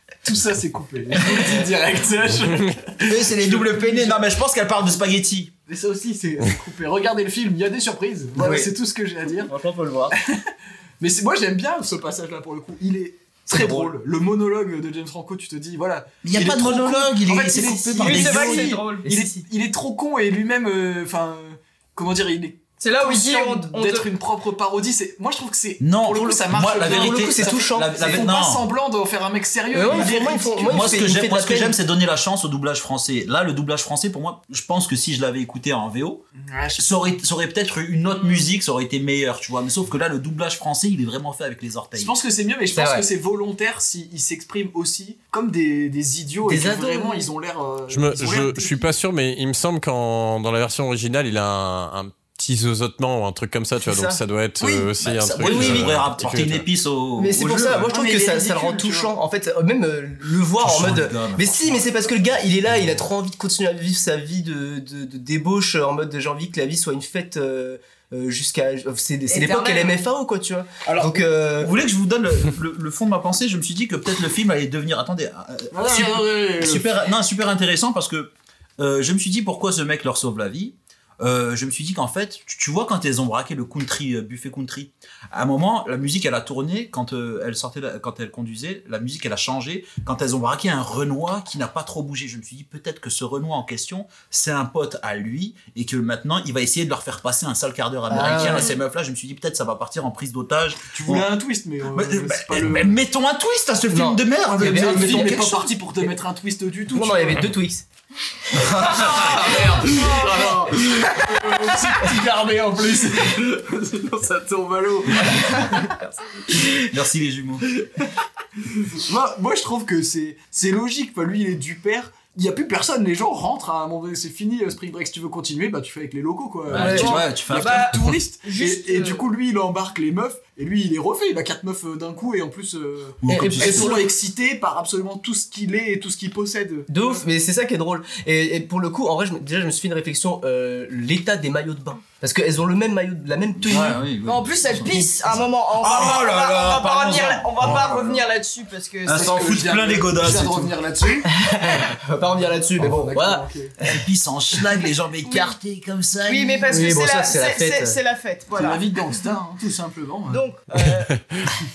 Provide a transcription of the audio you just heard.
Tout ça c'est coupé. Je vous le dis direct. Je- Eux, c'est les doubles peinés. Non, mais je pense qu'elle parle de spaghetti. Mais ça aussi c'est c'est coupé. Regardez le film, il y a des surprises. Voilà, Oui. c'est tout ce que j'ai à dire. Franchement, faut le voir. Mais c'est- moi j'aime bien ce passage-là pour le coup. Il est très C'est drôle. Le monologue de James Franco, tu te dis voilà. Il n'y a Il pas est de trop monologue. Il En est fait, c'est il est- coupé il par est- des Oui, c'est vrai que bruits. c'est drôle. Il est, il est trop con et lui-même, euh, enfin, comment dire, il est C'est là où il dit conscient Ah on, on d'être de- une propre parodie. C'est moi je trouve que c'est Non, pour le coup ça marche. moi, la bien. vérité, Pour le coup, c'est ça fait- touchant. La- Ils la- font non. pas semblant d'en faire un mec sérieux. Mais ouais, il ils est font- moi, ils font- ridicule. moi, Moi, il ce fait- que il j'aime, fait de moi, la ce que j'aime, peine. c'est donner la chance au doublage français. Là, le doublage français, pour moi, je pense que si je l'avais écouté en VO, Ouais, je- ça aurait, ça aurait peut-être eu une autre musique, ça aurait été meilleur, tu vois. Mais sauf que là, le doublage français, il est vraiment fait avec les Je orteils. pense que c'est mieux, mais je C'est pense vrai. que c'est volontaire s'ils s'expriment aussi comme des, des idiots et Des que ados, vraiment oui. ils ont l'air. euh, Je, me, ils ont l'air je, je suis pas sûr, mais il me semble qu'en dans la version originale, il a un, un petit zozotement ou un truc comme ça, tu vois. C'est Donc ça. ça doit être Oui, euh, aussi Bah, un ça- truc. oui, oui, euh, il faudrait apporter particulier, une tu vois. épice au. Mais c'est au pour jeu. ça, moi je trouve mais que il est ça, ça le rend ridicule, tu touchant. En fait, euh, même euh, le voir en Touchant, mode. le gars, là, Mais si, mais c'est parce que le gars, il est là, il a trop envie de continuer à vivre sa vie de, de, de débauche, euh, en mode j'ai envie que la vie soit une fête euh, euh, jusqu'à. C'est c'est l'époque Éternelle. LMFAO quoi, tu vois. Alors- Donc, euh, Vous voulez que je vous donne le, le- le fond de ma pensée Je me suis dit que peut-être le film allait devenir. Attendez, euh, Ouais, super- Ah, ouais, ouais, ouais. super, non, super intéressant parce que euh, je me suis dit pourquoi ce mec leur sauve la vie. Euh, je me suis dit qu'en fait, tu, tu vois, quand elles ont braqué le country, euh, buffet country, à un moment, la musique, elle a tourné quand euh, elle sortait, la- quand elle conduisait, la musique, elle a changé. Quand elles ont braqué un Renoir qui n'a pas trop bougé, je me suis dit peut-être que ce Renoir en question, c'est un pote à lui et que maintenant, il va essayer de leur faire passer un sale quart d'heure américain Ah ouais. à ces meufs-là. Je me suis dit peut-être ça va partir en prise d'otage. Tu voulais un twist, mais euh, Mais- c'est bah, pas le. mais mettons un twist à ce film Non. de merde. Il y avait Mais un le Mettons film, film n'est quelque pas chose. parti pour te mettre un twist du tout. non, tu non, il y vois. avait deux Twix. Oh, non. Petit petit armé en plus. Sinon, ça tombe à l'eau. Merci les jumeaux. Bah, Moi, moi, je trouve que c'est c'est logique. Quoi. Lui, il est du père. il n'y a plus personne, les gens rentrent à un moment donné, c'est fini euh, Spring Break, si tu veux continuer, bah tu fais avec les locaux quoi. Ouais, Bah, tu- ouais, tu fais Il y un a pas truc. de touristes. Juste, et, et euh, du coup, lui, il embarque les meufs, et lui, il est refait, il a quatre meufs euh, d'un coup, et en plus, euh, Ou Et- comme et- tu et elles sais, pour sont le- excitées par absolument tout ce qu'il est et tout ce qu'il possède. De ouf, mais c'est ça qui est drôle. Et, et pour le coup, en vrai, je me- déjà, je me suis fait une réflexion euh, l'état des maillots de bain. Parce qu'elles ont le même maillot, la même tenue. Ouais, oui, oui. En plus, elle pisse à un moment. On va, Oh là on va- là, on va pas, parlons-en. revenir, là- on va Oh pas là là. revenir là-dessus parce que. Ah, c'est- s'en Je fout viens plein de- les godasses, Je viens c'est de tout. revenir là-dessus. On va pas revenir là-dessus, mais bon, D'accord, voilà. ok. Elle pisse en schlag, les jambes écartées comme ça. Oui, mais parce Oui, que bon, c'est ça, la, c'est la c'est- fête. c'est- c'est la fête. C'est la Voilà. vie de gangsta, hein, tout simplement. Donc, euh,